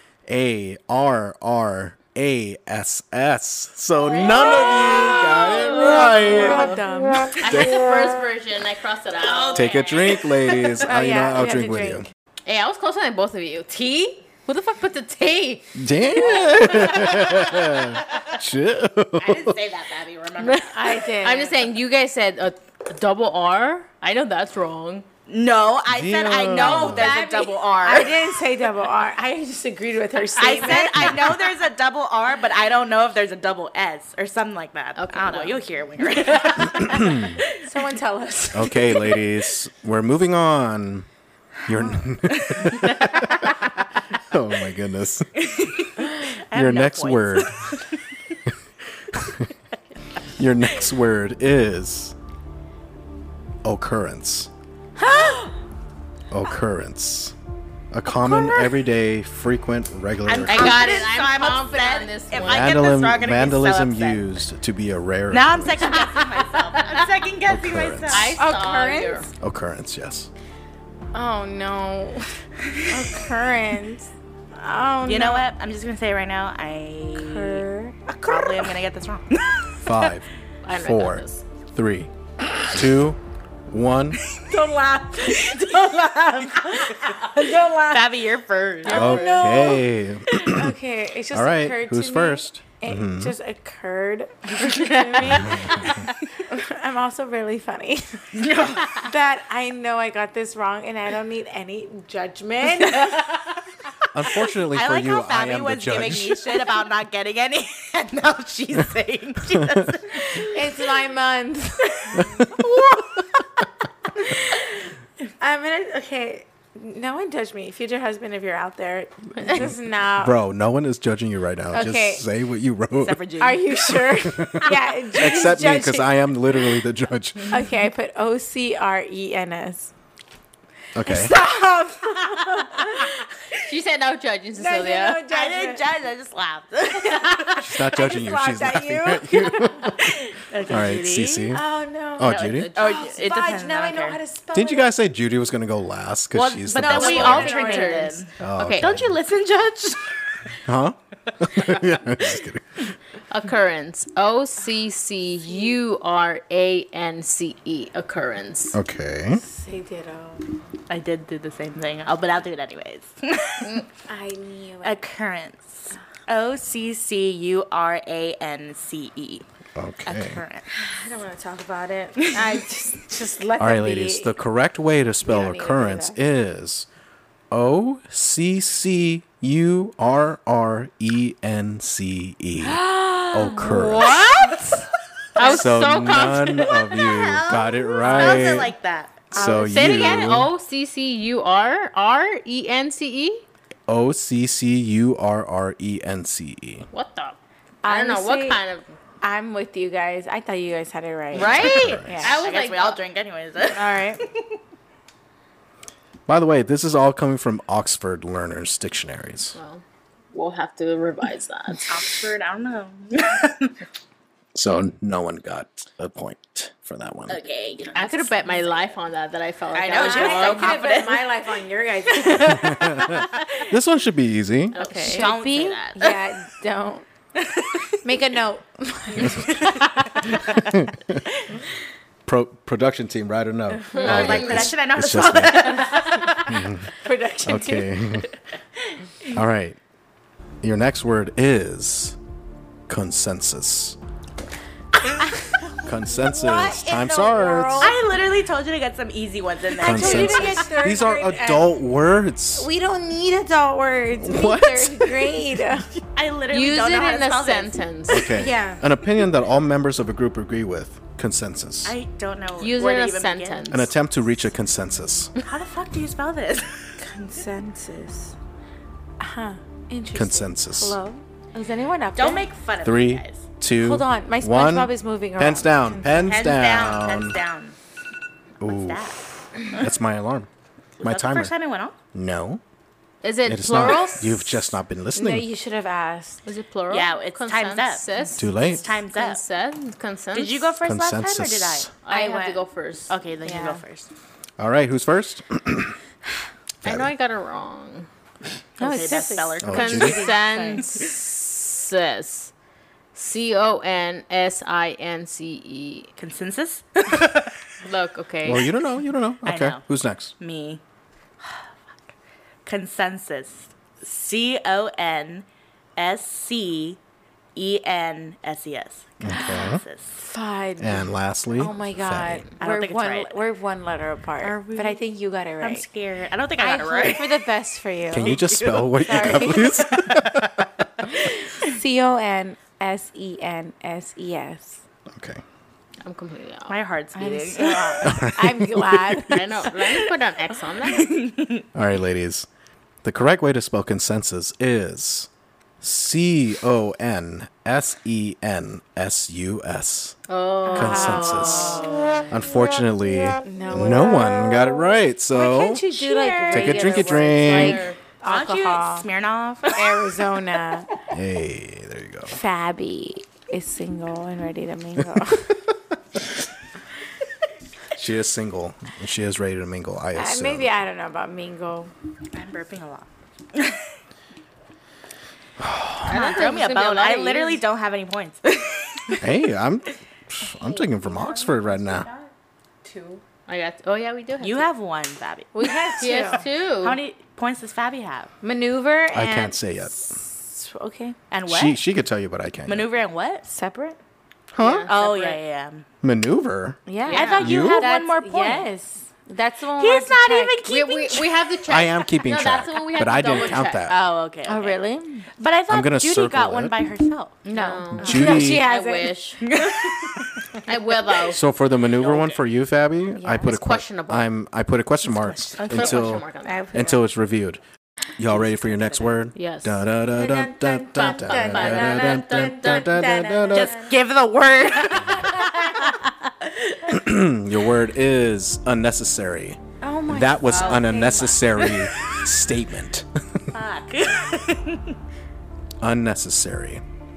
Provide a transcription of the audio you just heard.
A R R A S S. So none of you got it right. Dumb. I had the first version. I crossed it out. Take a drink, ladies. I, you know, yeah, I'll we have drink to with drink. Hey, I was closer than both of you. Tea? Who the fuck put the tea? you. Damn. Chill. I didn't say that, Babby. Remember? I did. I'm just saying, you guys said a double R. I know that's wrong. No, I said I know Yeah. there's Babby, a double R. I I didn't say double R. I just agreed with her statement. said I know there's a double R, but I don't know if there's a double S or something like that. Okay, I don't well. know. You'll hear it when you're ready. Someone tell us. Okay, ladies, we're moving on. Your oh my goodness. Your no next points. word. Your next word is occurrence. occurrence. A common, everyday, frequent, regular. I'm- I got it. Confident, so I'm I'm confident upset. on this If one. I get this wrong, I'm gonna be so vandalism upset. used to be a rare now I'm second guessing myself. I'm second guessing Occurrence. myself. I Oh, saw your Occurrence? occurrence. Yes. Oh no. Occurrence. Oh you no. know what? I'm just gonna say it right now. I Occur- probably am gonna get this wrong. Five, I don't know four, about this. three, two, one. Don't laugh. Don't laugh. Don't laugh. Babby, you're first. Okay. Okay, it just Oh, All right. occurred Who's to me. first? It Mm-hmm. just occurred to me. I'm also really funny. that I know I got this wrong and I don't need any judgment. Unfortunately I for like you, how I Fabi am the was giving judge. me shit about not getting any, and now she's saying she doesn't. it's my month. I'm gonna okay. No one judge me, future husband. If you're out there, this is not. Bro, no one is judging you right now. Okay. Just say what you wrote. Except for Judy. Are you sure? yeah. Judy's Except me, because judging. I am literally the judge. Okay, I put O C R E N S. Okay. She said no judging, No, no, Cecilia. no, I didn't judgment. judge. I just laughed. She's not judging you. laughed She's at laughing you. at you. Okay, All right, Judy. Um, Cece. Oh no. Oh, No, Judy. it's a- Oh, Oh, it fudge, depends. Now I, don't know care. how to spell. Didn't you it. guys say Judy was going to go last because she's the but then best we one? all player. turned it in. Oh, okay. Don't you listen, Judge? Huh? yeah, I'm just kidding. Occurrence. O C C U R A N C E. Occurrence. Okay. Say ditto. I did do the same thing, oh, but I'll do it anyways. I knew it. Occurrence. O C C U R A N C E. Okay. Occurrence. I don't want to talk about it. I just just let. All right, that ladies. be. The correct way to You spell don't need to do occurrence that. is O C C U R R E N C E. Occurrence. What? I was So so, confident. none of you got it How's it right. like that? so Say it again. Oh. you O C C U R R E N C E. O C C U R R E N C E. What the? I don't know Honestly, what kind of I'm with you guys. I thought you guys had it right. right. Yeah. I I, was guess like, we all drink anyways. All right. By the way, this is all coming from Oxford Learners Dictionaries. Well, we'll have to revise that. Oxford, I don't know. So no one got a point for that one. Okay. You know. I could have bet my life on that. That I felt. Like I know, was she was wrong. so confident. my life on your guys. This one should be easy. Okay. Don't Be- say that. Yeah, don't. Make a note. Pro- production team, right or no? Oh, I was like, yeah, but I it's- should I know how to it's spell just me. that? Production team. Okay. all right. Your next word is consensus. consensus. in Times the are. world? I literally told you to get some easy ones in there. told you to get Consensus. third These are grade ed. adult words. We don't need adult words. We What? Third grade. I literally Use don't it know how in to spell a this. sentence. Okay. Yeah. An opinion that all members of a group agree with. Consensus. I don't know. Use where it to in a even begin. sentence. An attempt to reach a consensus. How the fuck do you spell this? Consensus. Huh. Interesting. Consensus. Hello. Is anyone up Don't there? make fun of me, Three, guys. two, Hold on, my one. SpongeBob is moving around. Pens down. Pens, Pens down. down. Pens down. Ooh, That. That's my alarm. My That's the timer. first time it went on. No. Is it, It is plural? not. You've just not been No, listening. you should have asked. Is it plural? Yeah, it's time's up. Consensus? Too late. It's time's up. Consent? Consent? Did you go first last time or did Consensus. I? I, have went- to go first. Okay, then you Yeah. go first. All right, who's first? I know I got it wrong. No, Okay, that's stellar. Oh, Judy. Consensus. C O N S I N C E. Consensus? Look, okay. Well, you don't know. You don't know. I Okay, know. who's next? Me. Fuck. Consensus. C O N S C E N S E S. Consensus. Fine. And lastly, Oh my god. I don't we're think it's one right. we're one letter apart. But I think you got it I'm right. scared. I don't think I I got hope it right. for the best for you. Can you just spell what you got, Sorry. please? C O N S E N S E S. okay. I'm completely off. My heart's I'm beating. so off. I'm glad. I know. Let me put an X on that. All right, ladies. The correct way to spell consensus is C O N S E N S U S. Oh. Consensus. Unfortunately, no No one. got it right. So Can't you do like Take a regular drink, a words, drink. like Aren't you alcohol? Smirnoff? Arizona. hey, there you go. Fabby is single and ready to mingle. She is single. and She is ready to mingle. I Uh, assume. Maybe I don't know about mingle. I'm burping a lot. I don't think Throw me a there's gonna be bone. lot I of literally years. don't have any points. hey, I'm. I'm taking from Oxford right now. Two. I got. Oh yeah, we do. Have you to. have one, Fabi. We had two. Yes, two. How many points does Fabi have? Maneuver. And I can't say yet. s- Okay. And what? She she could tell you, but I can't. yet. Maneuver and what? Separate. Huh? Oh yeah, separate. yeah, yeah. Maneuver. Yeah. I thought you, You? had That's- one more point. Yes. That's the one. He's not I had to even check. We, keeping. we, we have to check. I am keeping No, that's track, the one we had but to I didn't double count check. that. oh okay. Oh okay. really? But I thought gonna Judy circle got it. one by herself. No. Judy. she I hasn't. wish. I will though. So for the maneuver one for you, Fabi, I put It's a que- questionable. I'm I put a question mark Put a question until mark on that. I- until it's reviewed. Y'all ready for your next word? Yes. Da da da da da da da da da da da da da da. Just give the word. Your word is unnecessary. Oh my. That was an unnecessary statement. Unnecessary.